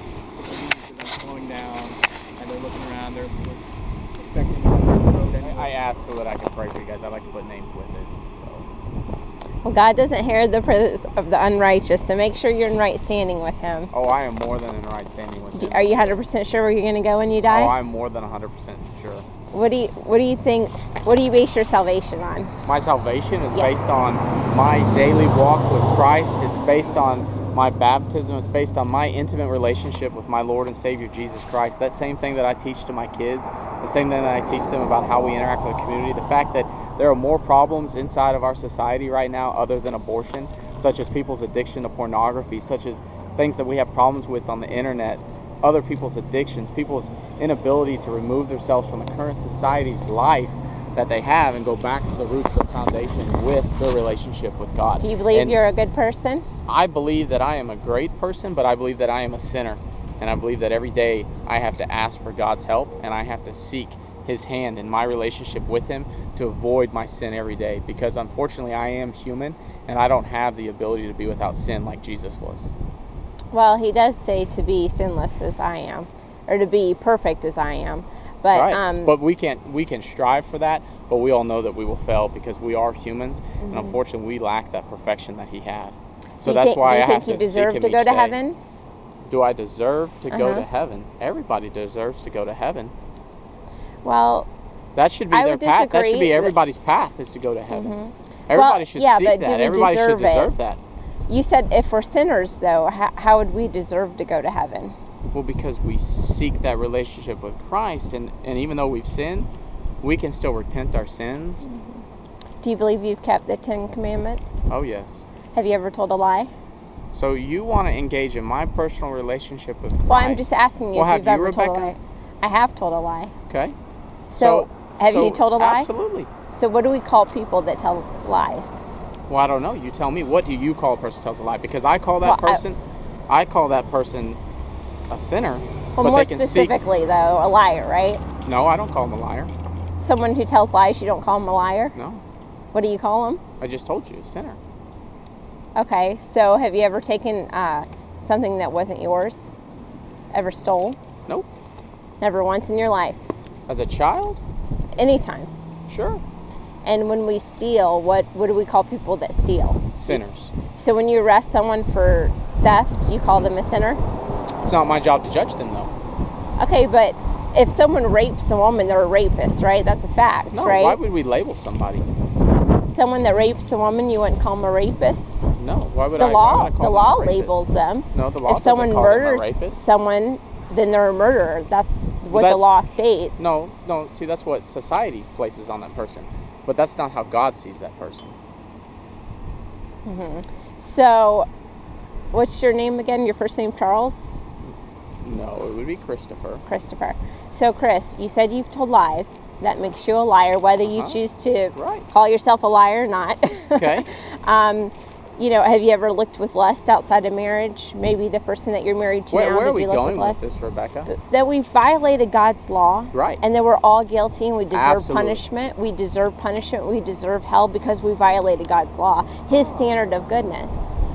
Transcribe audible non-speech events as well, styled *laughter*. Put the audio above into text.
the communities are slowing down, and they're looking around. They're they're expecting to come to the road anyway. I asked so that I could pray for you guys. I like to put names with it. So. Well, God doesn't hear the prayers of the unrighteous, so make sure you're in right standing with Him. Oh, I am more than in right standing with him. Are you 100% sure where you're going to go when you die? Oh, I'm more than 100% sure. What do you What do you think? What do you base your salvation on? My salvation is Yes. based on my daily walk with Christ. It's based on my baptism. is based on my intimate relationship with my Lord and Savior Jesus Christ. That same thing that I teach to my kids, the same thing that I teach them about how we interact with the community. The fact that there are more problems inside of our society right now other than abortion, such as people's addiction to pornography, such as things that we have problems with on the internet, other people's addictions, people's inability to remove themselves from the current society's life that they have and go back to the roots of the foundation with their relationship with God. Do you believe And you're a good person? I believe that I am a great person, but I believe that I am a sinner. And I believe that every day I have to ask for God's help and I have to seek His hand in my relationship with Him to avoid my sin every day. Because unfortunately, I am human and I don't have the ability to be without sin like Jesus was. Well, He does say to be sinless as I am, or to be perfect as I am. But right? um, but we can we can strive for that, but we all know that we will fail because we are humans, and unfortunately, we lack that perfection that He had. Do So you that's think, why do you I think have you to deserve to go to day. heaven? Do I deserve to go Uh-huh. to heaven? Everybody deserves to go to heaven. Well, That should be I their path. That should be everybody's path is to go to heaven. mhm. Everybody Well, should yeah, seek but do that. we Everybody should deserve it? deserve that. you said if we're sinners, though, how, how would we deserve to go to heaven? Well, because we seek that relationship with Christ, and, and even though we've sinned, we can still repent our sins. Do you believe you've kept the Ten Commandments? Oh, yes. Have you ever told a lie? So you want to engage in my personal relationship with Well, I'm just asking you Well, if have you've you, ever told a lie. I have told a lie. Okay. So, have so you told a lie? Absolutely. So what do we call people that tell lies? Well, I don't know. You tell me. What do you call a person who tells a lie? Because I call that Well, person, I, call that person a sinner. Well, more can seek- specifically, though, a liar, right? No, I don't call him a liar. Someone who tells lies, you don't call them a liar. No, What do you call them? I just told you, a sinner. Okay, so have you ever taken uh, something that wasn't yours? Ever stole? Nope. Never once in your life. As a child, Anytime. sure. And when we steal, what what do we call people that steal? Sinners. So when you arrest someone for theft, you call them a sinner? It's not my job to judge them, though. Okay, but if someone rapes a woman, they're a rapist, right? That's a fact, No, right? why would we label somebody? Someone that rapes a woman, you wouldn't call them a rapist. No, why would The I? law, would I call the law labels them. No, the law if someone doesn't them a murders someone, then they're a murderer. That's what the that's- law states. No, no. See, that's what society places on that person, but that's not how God sees that person. hmm So, what's your name again? Your first name, Charles? No, it would be Christopher. Christopher. So, Chris, you said you've told lies. That makes you a liar, whether you Uh-huh. choose to Right. call yourself a liar or not. Okay. *laughs* um, you know, have you ever looked with lust outside of marriage? Maybe the person that you're married to Where, now. where did are we you look going with with lust? this, Rebecca? That we violated God's law. Right. And that we're all guilty and we deserve Absolutely. punishment. We deserve punishment. We deserve hell because we violated God's law, His standard of goodness.